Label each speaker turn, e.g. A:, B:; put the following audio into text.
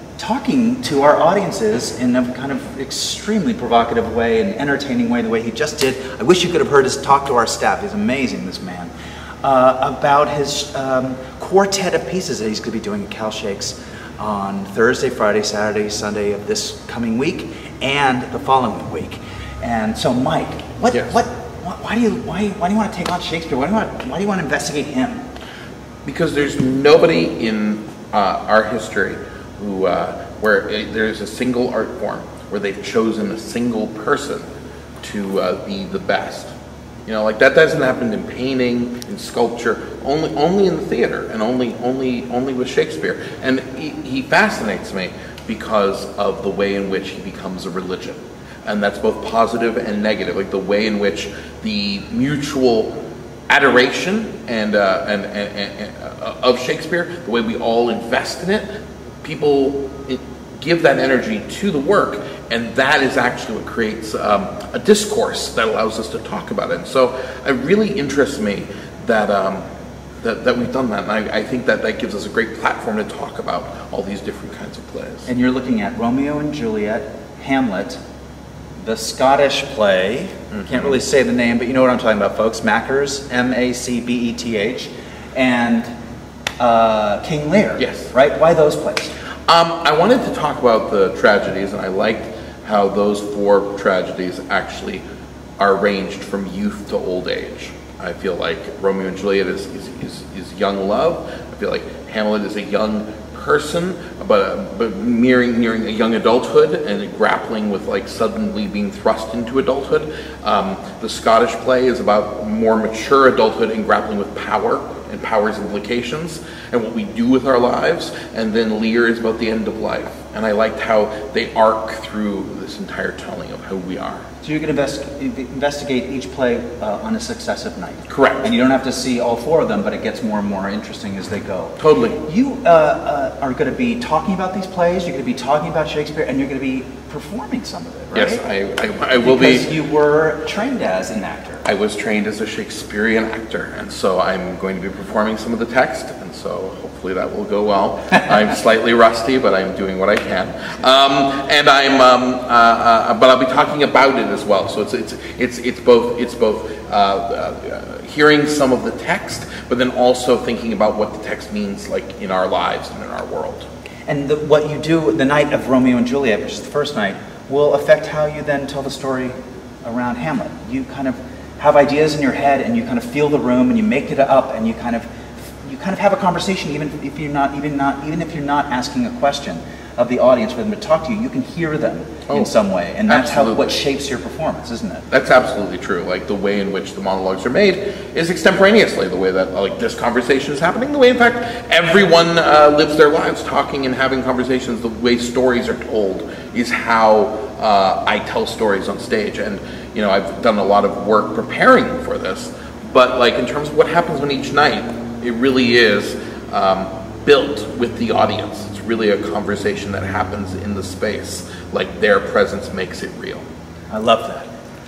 A: talking to our audiences in a kind of extremely provocative way and entertaining way, the way he just did. I wish you could have heard us talk to our staff. He's amazing, this man. Uh, about his um, quartet of pieces that he's going to be doing at Cal Shakes on Thursday, Friday, Saturday, Sunday of this coming week and the following week. And so, Mike, what,
B: Yes.
A: what, why do you, why, why do you want to take on Shakespeare? Why do you want, why do you want to investigate him?
B: Because there's nobody in uh, our history who, uh, where it, there's a single art form where they've chosen a single person to uh, be the best. You know, like that doesn't happen in painting, in sculpture, only only in the theater, and only only only with Shakespeare. And he, he fascinates me because of the way in which he becomes a religion, and that's both positive and negative. Like the way in which the mutual adoration and, uh, and, and, and uh, of Shakespeare, the way we all invest in it, people give that energy to the work, and that is actually what creates um, a discourse that allows us to talk about it. And so it really interests me that, um, that, that we've done that, and I, I think that that gives us a great platform to talk about all these different kinds of plays.
A: And you're looking at Romeo and Juliet, Hamlet, the Scottish play.
B: Mm-hmm.
A: Can't really say the name, but you know what I'm talking about, folks. Macbeth, M A C B E T H, and uh, King Lear.
B: Yes.
A: Right? Why those plays?
B: Um, I wanted to talk about the tragedies, and I liked how those four tragedies actually are ranged from youth to old age. I feel like Romeo and Juliet is, is, is, is young love. I feel like Hamlet is a young person, but, but nearing, nearing a young adulthood and grappling with like suddenly being thrust into adulthood. Um, the Scottish play is about more mature adulthood and grappling with power and power's implications and what we do with our lives. And then Lear is about the end of life. And I liked how they arc through this entire telling of who we are.
A: So you're going to invest, investigate each play uh, on a successive night.
B: Correct.
A: And you don't have to see all four of them, but it gets more and more interesting as they go.
B: Totally.
A: You uh, uh, are going to be talking about these plays. You're going to be talking about Shakespeare, and you're going to be performing some of it, right?
B: Yes, I, I, I will
A: because
B: be.
A: Because you were trained as an actor.
B: I was trained as a Shakespearean actor, and so I'm going to be performing some of the text, and so hopefully that will go well. I'm slightly rusty, but I'm doing what I can. Um, and I'm, um, uh, uh, but I'll be talking about it as well. So it's it's it's it's both it's both uh, uh, hearing some of the text, but then also thinking about what the text means, like in our lives and in our world.
A: And the, what you do the night of Romeo and Juliet, which is the first night, will affect how you then tell the story around Hamlet. You kind of have ideas in your head, and you kind of feel the room, and you make it up, and you kind of you kind of have a conversation, even if you're not even not even if you're not asking a question of the audience for them to talk to you. You can hear them
B: Oh,
A: in some way, and that's how what shapes your performance, isn't it?
B: That's absolutely true. Like the way in which the monologues are made is extemporaneously. The way that like this conversation is happening. The way, in fact, everyone uh, lives their lives talking and having conversations. The way stories are told is how uh, I tell stories on stage. And you know, I've done a lot of work preparing for this. But like in terms of what happens on each night, it really is um, built with the audience. It's really a conversation that happens in the space. Like their presence makes it real.
A: I love that.